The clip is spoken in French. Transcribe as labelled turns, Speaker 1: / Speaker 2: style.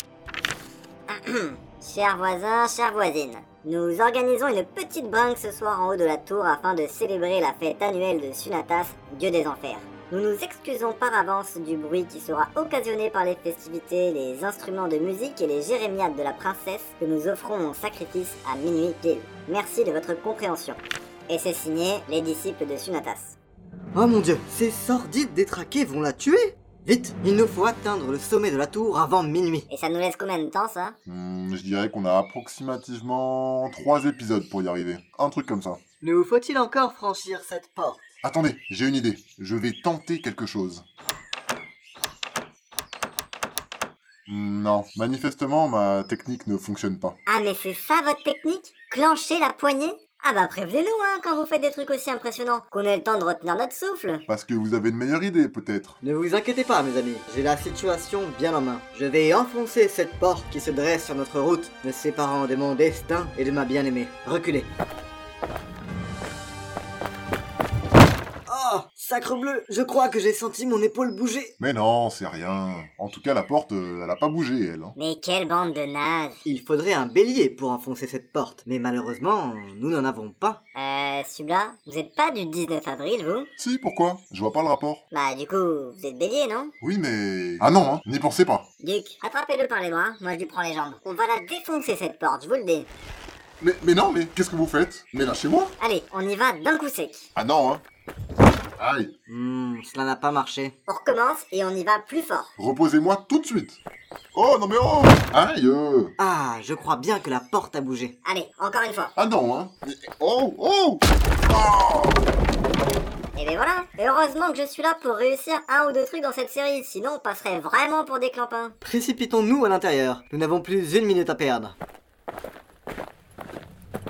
Speaker 1: Chers voisins, chères voisines, nous organisons une petite brinque ce soir en haut de la tour afin de célébrer la fête annuelle de Sunatas, dieu des enfers. Nous nous excusons par avance du bruit qui sera occasionné par les festivités, les instruments de musique et les jérémiades de la princesse que nous offrons en sacrifice à minuit pile. Merci de votre compréhension. Et c'est signé les disciples de Sunatas.
Speaker 2: Oh mon dieu, ces sordides détraqués vont la tuer Vite, il nous faut atteindre le sommet de la tour avant minuit.
Speaker 1: Et ça nous laisse combien de temps ça
Speaker 3: Hmm, Je dirais qu'on a approximativement trois épisodes pour y arriver. Un truc comme ça.
Speaker 2: Nous faut-il encore franchir cette porte
Speaker 3: Attendez, j'ai une idée. Je vais tenter quelque chose. Hmm, Non, manifestement, ma technique ne fonctionne pas.
Speaker 1: Ah mais c'est ça votre technique Clencher la poignée Ah bah prévenez-nous hein quand vous faites des trucs aussi impressionnants qu'on ait le temps de retenir notre souffle.
Speaker 3: Parce que vous avez une meilleure idée, peut-être.
Speaker 2: Ne vous inquiétez pas, mes amis, j'ai la situation bien en main. Je vais enfoncer cette porte qui se dresse sur notre route, me séparant de mon destin et de ma bien-aimée. Reculez. Oh, sacre bleu, je crois que j'ai senti mon épaule bouger.
Speaker 3: Mais non, c'est rien. En tout cas, la porte, euh, elle a pas bougé, elle. hein.
Speaker 1: Mais quelle bande de nazes
Speaker 2: Il faudrait un bélier pour enfoncer cette porte, mais malheureusement, nous n'en avons pas.
Speaker 1: Euh, Subla, vous êtes pas du 19 avril, vous
Speaker 3: Si, pourquoi Je vois pas le rapport.
Speaker 1: Bah du coup, vous êtes bélier, non
Speaker 3: Oui, mais... Ah non, hein, n'y pensez pas.
Speaker 1: Duc, attrapez-le par les bras, moi je lui prends les jambes. On va la défoncer cette porte, je vous le dis.
Speaker 3: Mais, mais non, mais qu'est-ce que vous faites Mais lâchez-moi
Speaker 1: Allez, on y va d'un coup sec.
Speaker 3: Ah non, hein Aïe
Speaker 2: Hmm, cela n'a pas marché.
Speaker 1: On recommence et on y va plus fort.
Speaker 3: Reposez-moi tout de suite Oh non mais oh Aïe euh.
Speaker 2: Ah, je crois bien que la porte a bougé.
Speaker 1: Allez, encore une fois.
Speaker 3: Ah non hein Mais- Oh oh
Speaker 1: Et ben voilà. Heureusement que je suis là pour réussir un ou deux trucs dans cette série, sinon on passerait vraiment pour des clampins.
Speaker 2: Précipitons-nous à l'intérieur. Nous n'avons plus une minute à perdre.